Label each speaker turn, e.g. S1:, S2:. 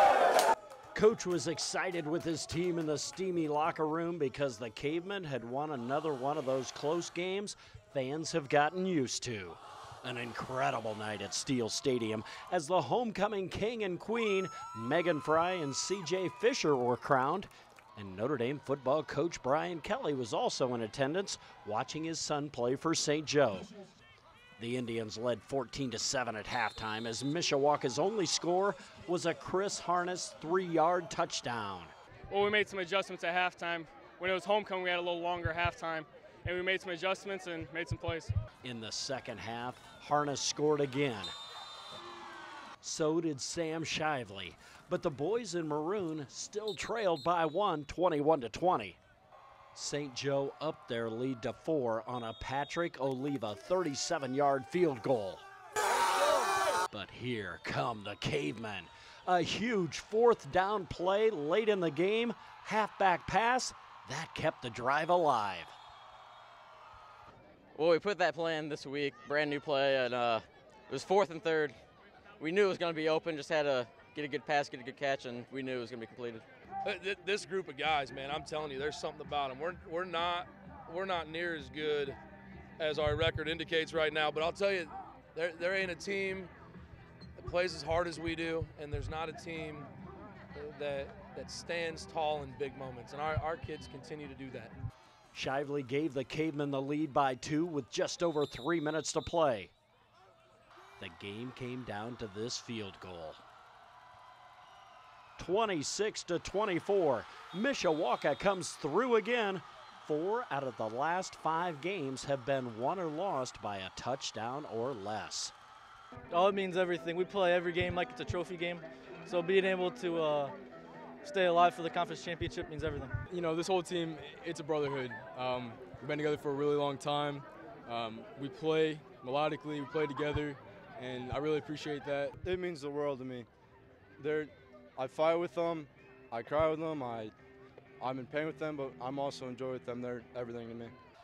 S1: Coach was excited with his team in the steamy locker room because the Cavemen had won another one of those close games fans have gotten used to. An incredible night at Steele Stadium as the homecoming king and queen, Megan Fry and CJ Fisher, were crowned. And Notre Dame football coach Brian Kelly was also in attendance watching his son play for St. Joe. The Indians led 14 to 7 at halftime as Mishawaka's only score was a Chris Harness three-yard touchdown.
S2: Well, we made some adjustments at halftime. When it was homecoming, we had a little longer halftime, and we made some adjustments and made some plays.
S1: In the second half, Harness scored again. So did Sam Shively, but the boys in maroon still trailed by one, 21 to 20. St. Joe up their lead to four on a Patrick Oliva 37 yard field goal. But here come the cavemen. A huge fourth down play late in the game, halfback pass, that kept the drive alive.
S3: Well, we put that plan this week, brand new play, and uh, it was fourth and third. We knew it was going to be open, just had to get a good pass, get a good catch, and we knew it was going to be completed.
S4: Uh, this group of guys, man, I'm telling you, there's something about them. We're, we're not we're not near as good as our record indicates right now, but I'll tell you, there, there ain't a team that plays as hard as we do, and there's not a team that that stands tall in big moments, and our, our kids continue to do that.
S1: Shively gave the Cavemen the lead by two with just over three minutes to play. The game came down to this field goal. 26 to 24. Mishawaka comes through again. Four out of the last five games have been won or lost by a touchdown or less.
S5: Oh, it means everything. We play every game like it's a trophy game. So being able to uh, stay alive for the conference championship means everything.
S6: You know, this whole team, it's a brotherhood. Um, we've been together for a really long time. Um, we play melodically, we play together, and I really appreciate that.
S7: It means the world to me. They're, I fight with them, I cry with them, I, I'm in pain with them, but I'm also enjoy with them. They're everything to me.